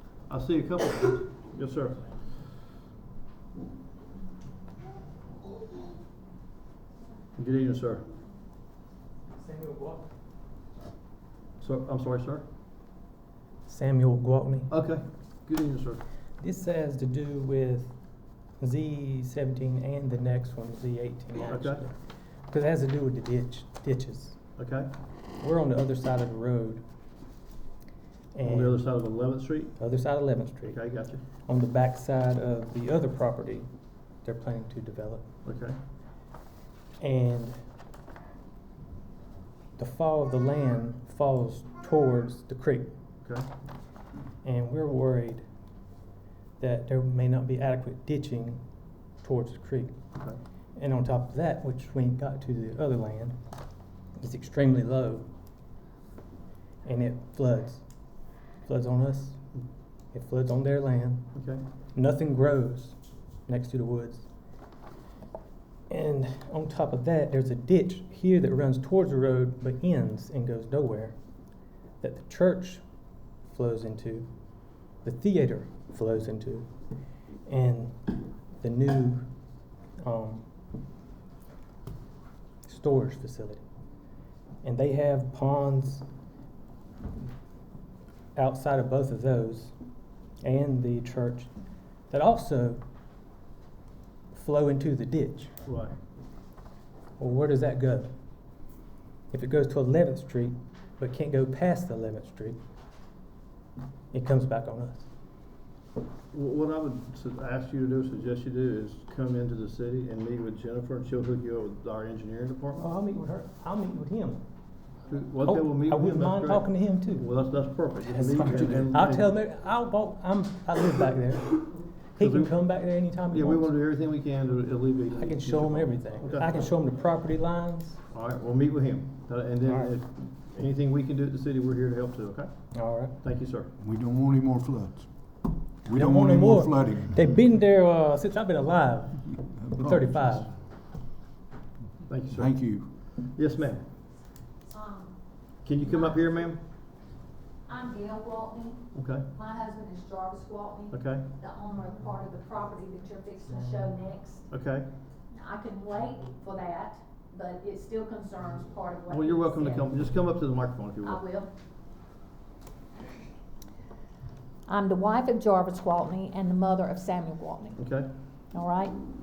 I see a couple. Yes, sir. Good evening, sir. Samuel Walker. So, I'm sorry, sir? Samuel Gwaltney. Okay, good evening, sir. This has to do with Z seventeen and the next one, Z eighteen Okay. actually. Cause it has to do with the ditch, ditches. Okay, We're on the other side of the road. on the other and- side of Eleventh Street? Other side of Eleventh Street. Okay, gotcha. On the back side of the other property they're planning to develop. Okay, And the fall of the land falls towards the creek. okay, and we're worried that there may not be adequate ditching towards the creek. okay, And on top of that, which we ain't got to the other land, is extremely low. And it floods. Floods on us, it floods on their land. okay, Nothing grows next to the woods. And on top of that, there's a ditch here that runs towards the road but ends and goes nowhere that the church flows into, the theater flows into, and the new um, storage facility. And they have ponds outside of both of those and the church that also flow into the ditch. right, Well, where does that go? If it goes to 11th Street, but can't go past 11th Street, it comes back on us. Wh- What I would su- ask you to do, suggest you do, is come into the city and meet with Jennifer, and she'll hook you up with our engineering department. Well, Oh, I'll meet with her. I'll meet with him. Well, Okay, Uh-huh. Oh, we'll meet with him. I wouldn't that's mind great. talking to him too. Well, that's, that's perfect. You can That's meet fine. with him and- I'll tell him. I'll walk. I'm. I live back there. He So can we- come back there anytime he Yeah, we wants. wanna do everything we can to alleviate. I can these show him problems. everything. Okay. I can show him the property lines. All right, we'll meet with him, Uh, and All then right. if anything we can do at the city, we're here to help too, okay? All right. Thank you, sir. We don't want any more floods. We Don't don't want want any no more more. flooding. They've been there uh, since I've been alive. Oh, Apologies. Thirty-five. Thank you, sir. Thank you. Yes, ma'am. Um, Can you come up here, ma'am? I'm Gail Waltney, Okay, my husband is Jarvis Waltney. okay, Mm. The owner of part of the property that you're fixing to show next. okay. I can wait for that, but it still concerns part of what. Well, you're he welcome to said. come, just come up to the microphone if you I will. will. I'm the wife of Jarvis Waltney and the mother of Samuel Waltney. Okay, all right?